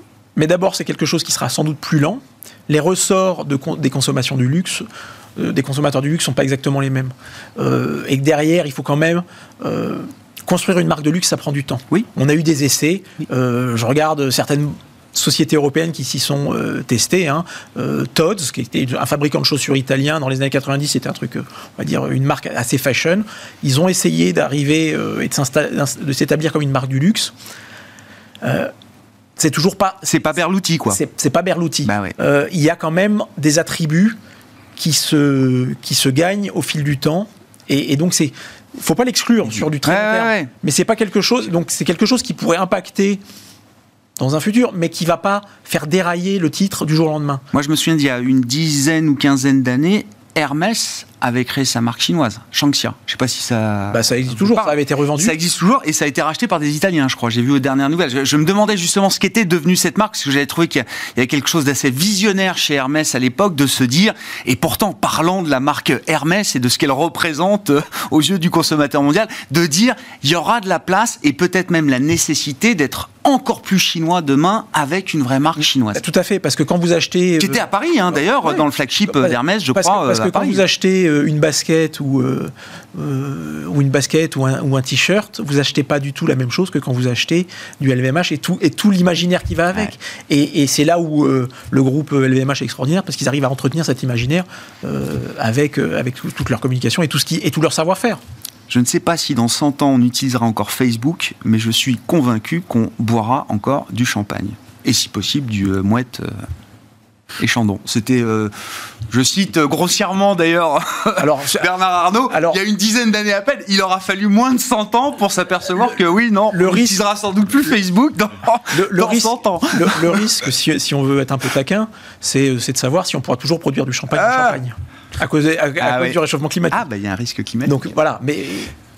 mais d'abord c'est quelque chose qui sera sans doute plus lent. Les ressorts de des consommations du luxe, euh, des consommateurs du luxe, sont pas exactement les mêmes. Euh, et que derrière, il faut quand même euh, construire une marque de luxe, ça prend du temps. Oui. On a eu des essais. Je regarde certaines sociétés européennes qui s'y sont euh, testées. Hein. Euh, Tod's, qui était un fabricant de chaussures italien dans les années 90, c'était un truc, euh, on va dire, une marque assez fashion. Ils ont essayé d'arriver et de s'établir comme une marque du luxe. C'est toujours pas C'est pas Berluti, quoi. c'est pas Berluti. Bah ouais. Euh, il y a quand même des attributs qui se, qui se gagnent au fil du temps. Et, et donc, c'est faut pas l'exclure sur du très Ouais, long terme. ouais, ouais. Mais c'est pas quelque chose. Donc, c'est quelque chose qui pourrait impacter dans un futur, mais qui va pas faire dérailler le titre du jour au lendemain. Moi, je me souviens d'il y a une dizaine ou quinzaine d'années, Hermès avait créé sa marque chinoise, Shangxia. Je sais pas si ça. Bah, ça existe toujours. Ça avait été revendu. Ça existe toujours et ça a été racheté par des Italiens, je crois. J'ai vu aux dernières nouvelles. Je, je me demandais justement ce qu'était devenu cette marque, parce que j'avais trouvé qu'il y avait quelque chose d'assez visionnaire chez Hermès à l'époque, de se dire, et pourtant parlant de la marque Hermès et de ce qu'elle représente euh, aux yeux du consommateur mondial, de dire, il y aura de la place et peut-être même la nécessité d'être encore plus chinois demain avec une vraie marque chinoise. Tout à fait, parce que quand vous achetez. Qui était à Paris, hein, d'ailleurs, Ouais. dans le flagship d'Hermès, je parce crois. Que, parce euh, que à quand Paris. vous achetez euh, une basket ou, euh, euh, ou une basket ou un, ou un t-shirt, vous achetez pas du tout la même chose que quand vous achetez du LVMH et tout, et tout l'imaginaire qui va avec. Et, et c'est là où euh, le groupe LVMH est extraordinaire parce qu'ils arrivent à entretenir cet imaginaire euh, avec, euh, avec tout- toute leur communication et tout, ce qui, et tout leur savoir-faire. Je ne sais pas si dans 100 ans on utilisera encore Facebook, mais je suis convaincu qu'on boira encore du champagne. Et si possible, du euh, mouette euh, et chandon. C'était, euh, je cite euh, grossièrement d'ailleurs Alors, Bernard Arnault, Alors- il y a une dizaine d'années à peine, il aura fallu moins de 100 ans pour s'apercevoir que oui, non, le on n'utilisera sans doute plus Facebook dans, le, le dans risque, 100 ans. le, le risque, si, si on veut être un peu taquin, c'est de savoir si on pourra toujours produire du champagne Ah. en Champagne. À cause, à, à Ah cause ouais. du réchauffement climatique. Ah, bah il y a un risque climatique. Donc voilà, mais